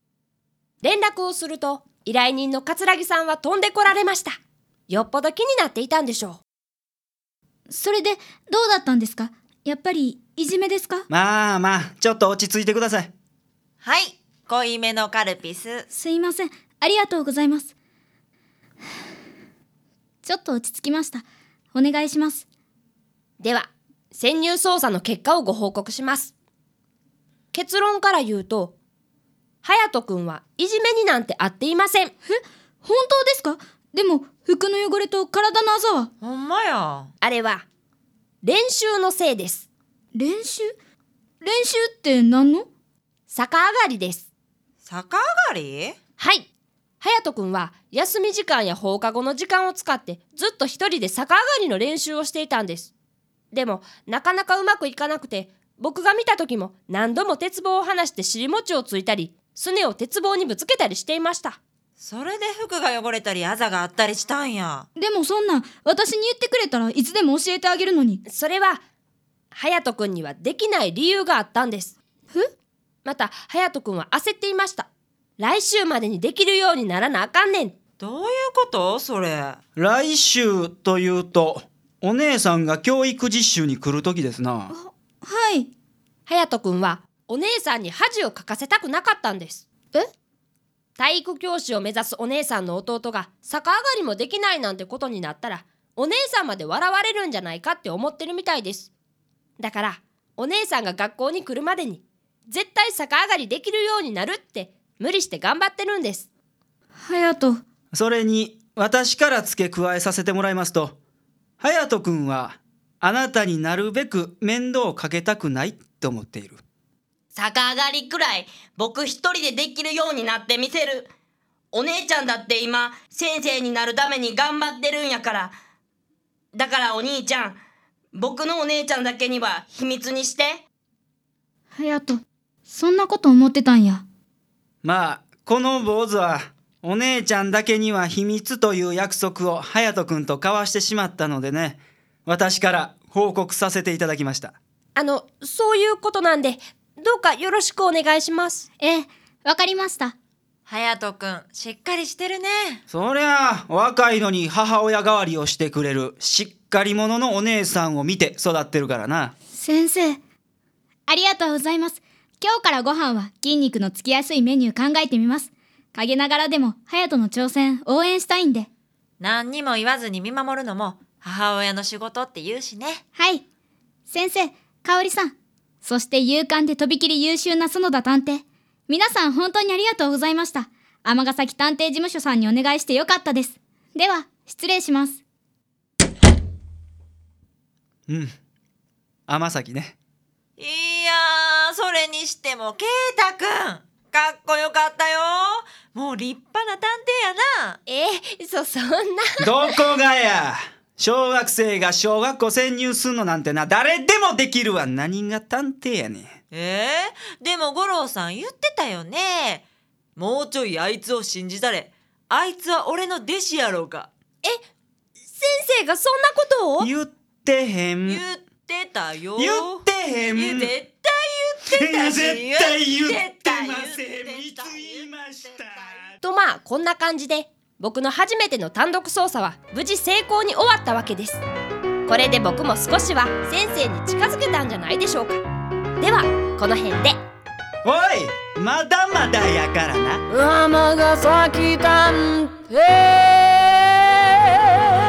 連絡をすると依頼人の桂木さんは飛んでこられましたよっぽど気になっていたんでしょうそれでどうだったんですかやっぱりいじめですかまあまあちょっと落ち着いてくださいはい濃いめのカルピスすいませんありがとうございますちょっと落ち着きましたお願いしますでは潜入捜査の結果をご報告します結論から言うと隼人君はいじめになんてあっていません本当ですかでも服の汚れと体のあざはほんまやあれは練習のせいです練習練習って何の逆上がりです逆上がりはい隼人君は休み時間や放課後の時間を使ってずっと一人で逆上がりの練習をしていたんですでもなかなかうまくいかなくて僕が見た時も何度も鉄棒を離して尻餅をついたりすねを鉄棒にぶつけたりしていましたそれで服が汚れたりあざがあったりしたんやでもそんなん私に言ってくれたらいつでも教えてあげるのにそれは隼人君にはできない理由があったんですまた隼人君は焦っていました来週までにできるようにならなあかんねんどういうことそれ来週というとお姉さんが教育実習に来る時ですなはい隼人君はお姉さんに恥をかかせたくなかったんですえ体育教師を目指すお姉さんの弟が逆上がりもできないなんてことになったらお姉さんまで笑われるんじゃないかって思ってるみたいですだからお姉さんが学校に来るまでに絶対逆上がりできるようになるって無理して頑張ってるんです隼人それに私から付け加えさせてもらいますと隼人君はあなたになるべく面倒をかけたくないと思っている逆上がりくらい僕一人でできるようになってみせる。お姉ちゃんだって今先生になるために頑張ってるんやから。だからお兄ちゃん、僕のお姉ちゃんだけには秘密にして。隼人そんなこと思ってたんやまあこの坊主はお姉ちゃんだけには秘密という約束を隼人君と交わしてしまったのでね私から報告させていただきましたあのそういうことなんでどうかよろしくお願いしますええわかりました隼人くんしっかりしてるねそりゃあ若いのに母親代わりをしてくれるしっかり者のお姉さんを見て育ってるからな先生ありがとうございます今日からご飯は筋肉のつきやすいメニュー考えてみます陰ながらでも隼人の挑戦応援したいんで何にも言わずに見守るのも母親の仕事って言うしねはい先生香織さんそして勇敢でとびきり優秀な園田探偵皆さん本当にありがとうございました尼崎探偵事務所さんにお願いしてよかったですでは失礼しますうん天崎ねいやーそれにしても圭太くんかっこよかったよもう立派な探偵やなえー、そそんなどこがや小学生が小学校潜入すんのなんてな誰でもできるわ何が探偵やねんえー、でも五郎さん言ってたよねもうちょいあいつを信じたれあいつは俺の弟子やろうか先生がそんなことを言ってへん言言ってたよってへん言う絶絶対言ってたし対言ってませ絶対ん言いっつ言いましたとまあこんな感じで僕の初めての単独捜査は無事成功に終わったわけですこれで僕も少しは先生に近づけたんじゃないでしょうかではこの辺でおいまだまだやからな尼崎探偵